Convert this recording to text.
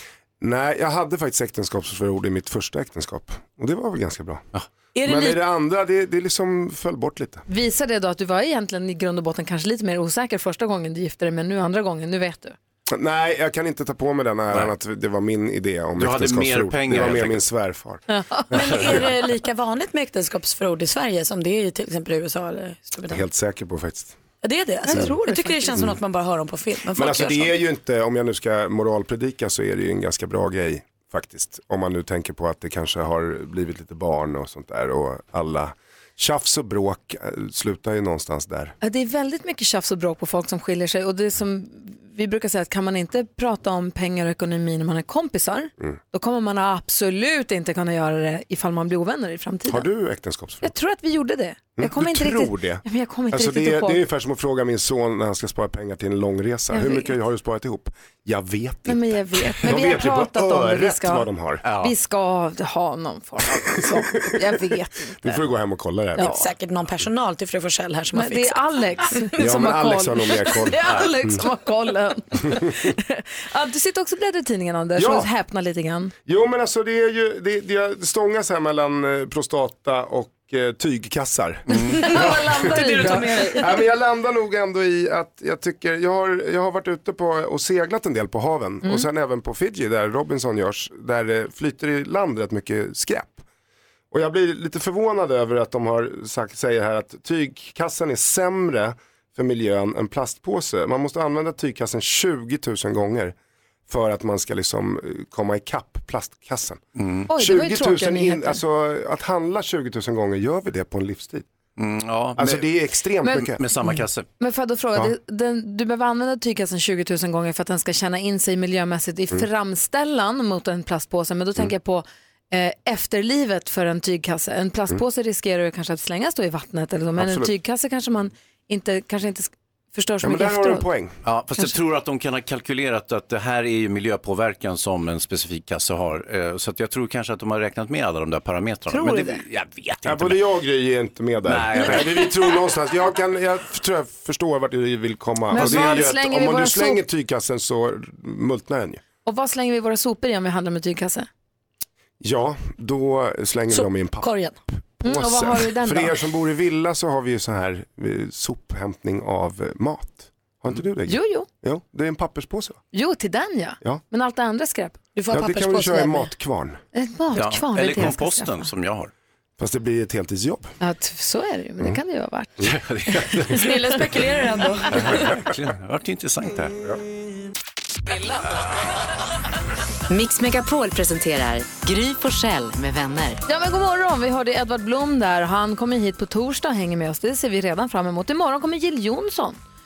Nej, jag hade faktiskt äktenskapsförord i mitt första äktenskap. Och det var väl ganska bra. Är det men i lite- det andra, det, det liksom föll bort lite. Visar det då att du var egentligen i grund och botten kanske lite mer osäker första gången du gifte dig men nu andra gången, nu vet du. Nej, jag kan inte ta på mig den äran att det var min idé om Du hade mer äktenskapsförord. pengar, Det var helt mer enkelt. min svärfar. Men är det lika vanligt med äktenskapsförord i Sverige som det är i till exempel i USA eller Storbritannien? Helt säker på faktiskt. Ja, det är det. Alltså. Jag, tror det tycker det känns som något man bara hör om på film. Men, Men folk alltså gör det sånt. är ju inte, om jag nu ska moralpredika så är det ju en ganska bra grej faktiskt. Om man nu tänker på att det kanske har blivit lite barn och sånt där och alla tjafs och bråk eh, slutar ju någonstans där. Ja, Det är väldigt mycket tjafs och bråk på folk som skiljer sig och det är som vi brukar säga att kan man inte prata om pengar och ekonomi när man är kompisar Mm. då kommer man absolut inte kunna göra det ifall man blir ovänner i framtiden. Har du äktenskapsfrågor? Jag tror att vi gjorde det. Jag kommer du inte tror riktigt... det? Ja, men jag kommer inte Alltså riktigt det, är, det ihåg. är ungefär som att fråga min son när han ska spara pengar till en långresa. Jag Hur vet. mycket har du sparat ihop? Jag vet Nej, men jag vet. Men De vi har vet ju på pratat om det. Vi öret ska, vad de har. Ja. vi ska ha någon form av sånt. Jag vet. Du får gå hem och kolla det här. Det är säkert någon personal till Fru Forsell här som Men har det fixat. är Alex Ja, som men har Alex koll. har nog mer koll. det är Alex Mm. som har kollen. ja, du sitter också och bläddrar i tidningen Anders Ja. och häpnar lite grann. Jo men alltså det är ju, det, det stångas här mellan eh, prostata och eh, tygkassar. Vad landar Det är du det i du då? tar med dig. Ja, men jag landar nog ändå i att jag tycker, jag har, jag har varit ute på och seglat en del på haven Mm. och sen även på Fiji där Robinson görs, där det flyter i land rätt mycket skräp. Och jag blir lite förvånad över att de har sagt, säger här att tygkassen är sämre för miljön än plastpåse. Man måste använda tygkassen 20 000 gånger för att man ska liksom eh, komma ikapp plastkassen. Oj, det var ju tråkiga in, nyheter. alltså att handla 20 000 gånger, gör vi det på en livstid? ja, alltså med- det är extremt Men- mycket. Mm. Mm. Med samma kasse. Men får jag då fråga, Ja. det- den, du behöver använda tygkassen 20 000 gånger för att den ska känna in sig miljömässigt i Mm. framställan mot en plastpåse. Men då tänker jag på eh, efterlivet för en tygkasse. En plastpåse Mm. riskerar ju kanske att slängas då i vattnet eller så, men en Absolut. tygkasse kanske man inte, kanske inte sk- förstör så mycket efteråt. Ja, fast jag Kanske. tror att de kan ha kalkylerat att det här är ju miljöpåverkan som en specifik kasse har. Eh, Så att jag tror kanske att de har räknat med alla de där parametrarna. Tror Men du det? det? Jag vet inte. Ja, både men- jag och Gry är inte med där. Nej, jag vet. vi, vi tror någonstans, jag, kan, jag tror jag förstår vart du vill komma. Men Och det är var ju att slänger om vi man våra du slänger tygkassen så multnar den ju. Och vad slänger vi våra sopor i om vi handlar med tygkasse? Ja, då slänger vi dem i en papppåse. Korgen. Mm, och vad har du i den För då? er som bor i villa så har vi ju så här eh, sophämtning av eh, mat. Har inte du det? Jo, jo. Jo, det är en papperspåse va? Jo, till den ja. Ja. Men allt det andra skräp. Du ja, det kan man ju köra i matkvarn. En matkvarn. det är Eller det jag ska skaffa. komposten som jag har. Fast det blir ett heltidsjobb. Ja, t- så är det ju. Men det Mm. kan det ju vara värt. Snille spekulerar ändå. Verkligen, det har varit intressant det här. Mix Megapol presenterar Gry Forssell med vänner. Ja, men god morgon. Vi hörde Edvard Blom där. Han kommer hit på torsdag och hänger med oss. Det ser vi redan fram emot. Imorgon kommer Jill Johnson.